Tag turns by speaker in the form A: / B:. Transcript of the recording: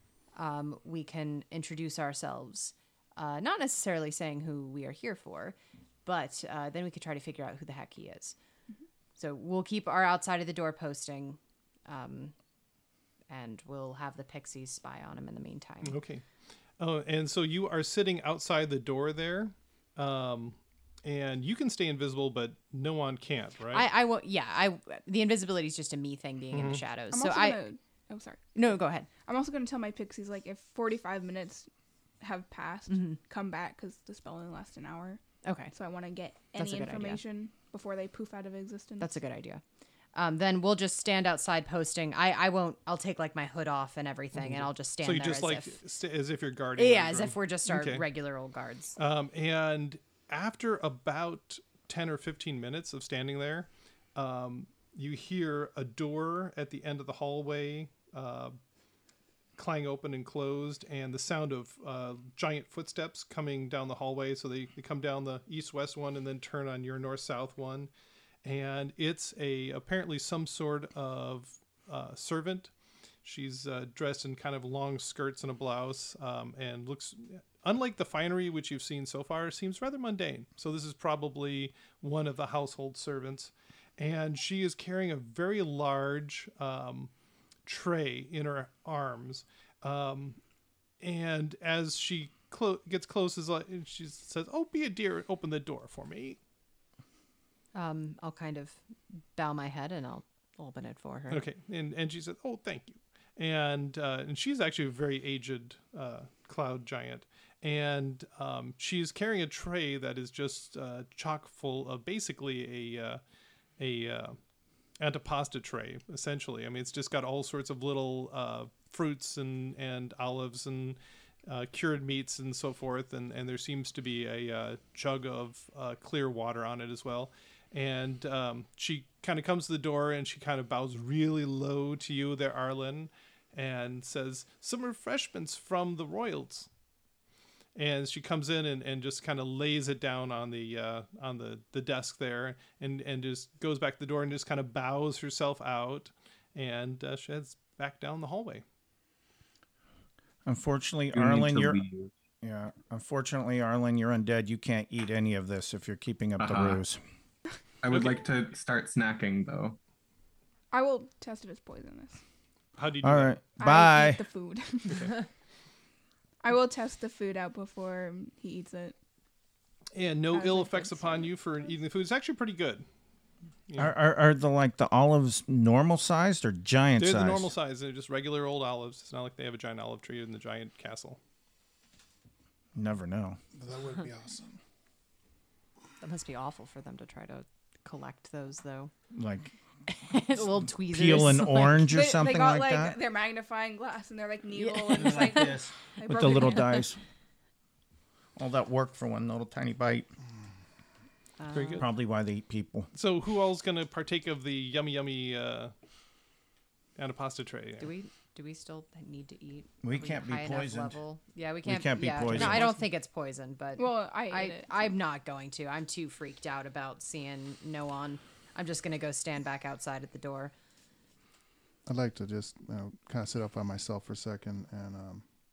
A: um, we can introduce ourselves. Uh, not necessarily saying who we are here for, but uh, then we could try to figure out who the heck he is. So we'll keep our outside of the door posting, um, and we'll have the pixies spy on him in the meantime.
B: Okay. Oh, and so you are sitting outside the door there, um, and you can stay invisible, but Noan can't, right?
A: I, I won't. Yeah, I. The invisibility is just a me thing being in the shadows.
C: I'm
A: so
C: also
A: I.
C: gonna. Oh, sorry.
A: No, go ahead.
C: I'm also gonna tell my pixies like if 45 minutes have passed,
A: Mm-hmm.
C: come back because the spell only lasts an hour.
A: Okay,
C: So I want to get any
A: a good idea.
C: information before they poof out of existence.
A: that's a good idea. Um, then we'll just stand outside posting. I, I won't. I'll take like my hood off and everything, and I'll just stand
B: so you
A: there
B: just
A: as
B: like
A: if.
B: st- as if you're guarding.
A: Yeah,
B: the
A: as
B: room.
A: if we're just our
B: Okay.
A: regular old guards.
B: Um, and after about 10 or 15 minutes of standing there, um, you hear a door at the end of the hallway uh, clang open and closed, and the sound of uh, giant footsteps coming down the hallway. So they, they come down the east west one and then turn on your north south one. And it's a apparently some sort of uh, servant. She's uh, dressed in kind of long skirts and a blouse, um, and looks, unlike the finery which you've seen so far, seems rather mundane. So this is probably one of the household servants, and she is carrying a very large um, tray in her arms. Um, and as she clo- gets close, is like she says, "Oh, be a dear, open the door for me."
A: Um, I'll kind of bow my head and I'll open it for her.
B: Okay, and and she says, "Oh, thank you." And uh, and she's actually a very aged uh, cloud giant, and um, she's carrying a tray that is just uh, chock full of basically a uh, a uh, antipasta tray, essentially. I mean, it's just got all sorts of little uh, fruits and and olives and uh, cured meats and so forth, and and there seems to be a uh, jug of uh, clear water on it as well. And um, she kind of comes to the door and she kind of bows really low to you there, Arlen, and says, "Some refreshments from the royals." And she comes in and, and just kind of lays it down on the uh, on the, the desk there, and and just goes back to the door and just kind of bows herself out, and uh, she heads back down the hallway.
D: Unfortunately,
E: You
D: Arlen, you're
E: leave.
D: yeah. Unfortunately, Arlen, you're undead. You can't eat any of this if you're keeping up the
E: Uh-huh.
D: ruse.
E: I would
B: Okay.
E: like to start snacking though.
C: I will test if it's poisonous.
B: How do you do
D: All
B: that?
D: right,
C: I
D: bye.
C: eat the food. I will test the food out before he eats it.
B: And no ill effects upon you for eating the food. It's actually pretty good. Yeah.
D: Are, are are the like the olives normal sized or giant
B: They're
D: sized?
B: the normal size. They're just regular old olives. It's not like they have a giant olive tree in the giant castle.
D: Never know.
F: That would be awesome.
A: That must be awful for them to try to collect those, though.
D: Like
A: Little tweezers.
D: peel an
A: like-
D: orange or
C: They,
D: something
C: they got
D: like,
C: like,
D: that.
C: their magnifying glass and they're like needle
A: Yeah.
C: and it's like,
D: this
C: I
D: with the little dice. All that work for one little tiny bite.
B: Very good.
D: Probably why they eat people.
B: So who all's gonna partake of the yummy yummy uh, antipasta tray?
A: Do we do we still need to eat?
D: We can't be poisoned.
A: Level? Yeah, we can't.
D: We can't be
A: yeah.
D: poisoned.
A: No, I don't think it's poison, but
C: Well, I
A: I
C: it.
A: I'm not going to. I'm too freaked out about seeing Noan. I'm just gonna go stand back outside at the door.
F: I'd like to just you know, kind of sit up by myself for a second and um,